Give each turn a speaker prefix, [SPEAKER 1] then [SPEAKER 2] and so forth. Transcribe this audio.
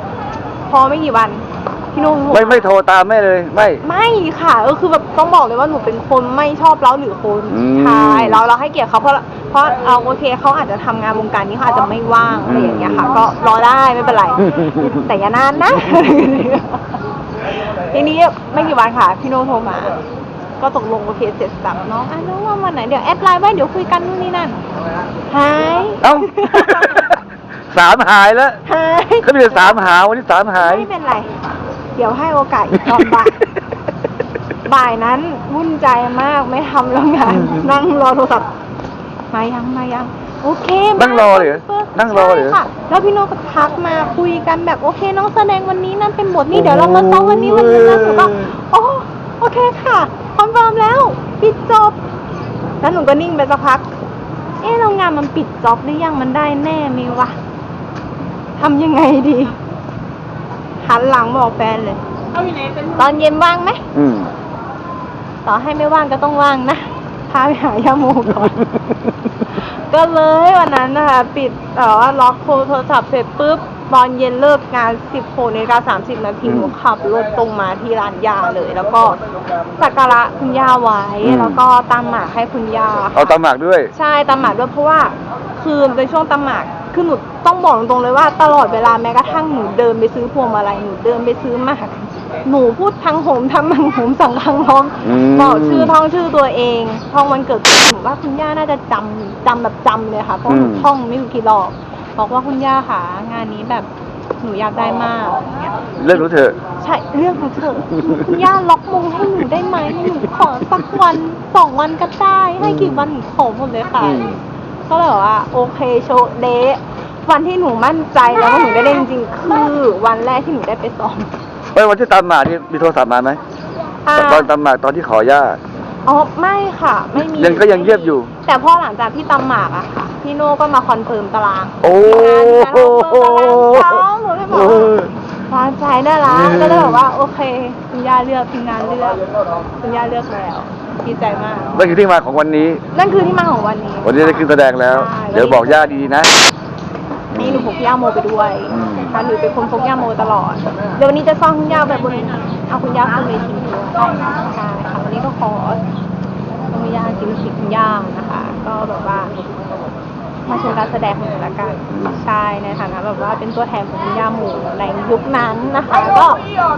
[SPEAKER 1] พอไม่กี่วัน พี่นุ่มโทร
[SPEAKER 2] ไม่ไม่โทรตามแม่เลยไม่
[SPEAKER 1] ไม่ค่ะก็คือแบบต้องบอกเลยว่าหนูเป็นคนไม่ชอบเล้าหรือคน
[SPEAKER 2] อืม
[SPEAKER 1] ใช่เราเราให้เกียรติเขาเพราะเพราะเอาโอเคเขาอาจจะทำงานวงการนี้เขาอาจจะไม่ว่างอะไรอย่างเงี้ยค่ะ ก็รอได้ไม่เป็นไรแต่อย่านานนะ ทีนี้ไม่กี่วันค่ะพี่โนโทรมา ก็ตกลงโอเคเสร็จสับน้องอะน้องว่าวันไหนเดี๋ยวแอดไลน์ไว้เดี๋ยวคุยกันนู่นนี่นั่นหาย
[SPEAKER 2] เอ้า สามหายแล้ว
[SPEAKER 1] หาย
[SPEAKER 2] เขามีแต่สามหาวันนี้สามหาย
[SPEAKER 1] ไม่เป็นไร เดี๋ยวให้โอกาสอีกตอนบ่ายบ่ายนั้นวุ่นใจมากไม่ทำแล้วงานนั่งรอโทรศัพท์มายังมายัง โอเคมา
[SPEAKER 2] นั่งรอเลยเหรอ
[SPEAKER 1] ปิด
[SPEAKER 2] นั่งรอเลยเหรอ
[SPEAKER 1] ใช่ค่ะ แล้วพี่โนก็ทักมาคุยกันแบบโอเค น้องแสดงวันนี้นั่นเป็นบทนี้เดี๋ยวเรามาซ้อมวันนี้วันนี้นะหนูก็โอ้โอเคค่ะคอนเฟิร์มแล้ว ปิดจบ แล้วหนูก็นิ่งไปสักพัก เอ๊ะเรางานมันปิดจ็อบหรือยังมันได้แน่ไหมวะทำยังไงดี หันหลังบอกแฟนเลยตอนเย็นว่างไหม
[SPEAKER 2] อืม
[SPEAKER 1] ต่อให้ไม่ว่างก็ต้องว่างนะ พาไปหายาโมก่อน ก็เลยวันนั้นนะคะ ปิดเอ่อว่าล็อกโทรศัพท์เสร็จปุ๊บ ตอนเย็นเลิกงาน 16นาฬิกา30 นาที
[SPEAKER 2] อืม
[SPEAKER 1] หนูขับรถตรงมาที่ร้านยาเลย แล้วก็สักการะคุณย่าไว้
[SPEAKER 2] อืม
[SPEAKER 1] แล้วก็ตามหมากให้คุณย่า
[SPEAKER 2] เอาตามหมากด้วย
[SPEAKER 1] ใช่ตามหมากด้วยเพราะว่าคือในช่วงตามหมาก คือหนูต้องบอกตรงๆเลยว่าตลอดเวลาแม้กระทั่งหนูเดินไปซื้อพวงมาลัยหนูเดินไปซื้อหมากหนูพูดทั้งโหมทั้งมังโหมสั่งทั้งร้อง
[SPEAKER 2] อืม
[SPEAKER 1] บอกชื่อท่องชื่อตัวเองท่องวันเกิดตัวเองหนูว่าคุณย่าน่าจะจำจำแบบจำเลยค่ะเพราะหนู
[SPEAKER 2] อืม
[SPEAKER 1] ท่องไม่รู้กี่รอบบอกว่าคุณย่าค่ะงานนี้แบบหนูอยากได้มากอย่างเงี้ย
[SPEAKER 2] เรื่องรู้เถอะ
[SPEAKER 1] ใช่เรื่องของเธอคุณย่าล็อกมงให้หนูได้ไหมหนูขอสักวันสองวันก็ได้ให้กี่วันหนูขอหมดเลยค่ะ
[SPEAKER 2] อืม
[SPEAKER 1] ก็เลยบอกว่าโอเคโชว์เดย์วันที่หนูมั่นใจแล้วว่าหนูได้เล่นจริงๆคือวันแรกที่หนูได้ไปซ้อม
[SPEAKER 2] เอ้ยวันที่ตามหมากนี่มีโทรศัพท์มาไหม
[SPEAKER 1] อ่า
[SPEAKER 2] ตอนตามหมากตอนที่ขอย่า
[SPEAKER 1] อ๋อไม่ค่ะ ไม่มี
[SPEAKER 2] ยังก็ยังเยียบอยู่
[SPEAKER 1] แต่พอหลังจากที่ตำหมากอะค่ะ พี่โน่ก็มาคอนเฟิร์มตาราง
[SPEAKER 2] โอ้
[SPEAKER 1] โอ้โหเขาหนูเลยบอกว่าพอใจได้ละก็เลยบอกว่าโอเค คุณย่าเลือกทีมงานเลือกคุณย่าเลือกแล้ว ดีใจมาก
[SPEAKER 2] นั่นคือที่มาของวันนี้
[SPEAKER 1] นั่นคือที่มาของวันนี้
[SPEAKER 2] วันนี้ได้ขึ้นแสดงแล้ว
[SPEAKER 1] ใช่
[SPEAKER 2] เดี๋ยวบอกย่าดีๆนะ
[SPEAKER 1] นี่หนูพกย่าโมไปด้วย
[SPEAKER 2] อืม
[SPEAKER 1] ค่ะหนูเป็นคนพกย่าโมตลอด เดี๋ยววันนี้จะซ่อนคุณย่าแบบบนเอาคุณย่าขึ้นเวทีด้วยใช่ค่ะวันนี้ก็ขอคุณย่ากินสิคุณย่านะคะ ก็แบบว่ามาชมการแสดงของหนูละกันใช่ในฐานะแบบว่าเป็นตัวแทนของคุณย่าหมูในยุคนั้นนะคะ ก็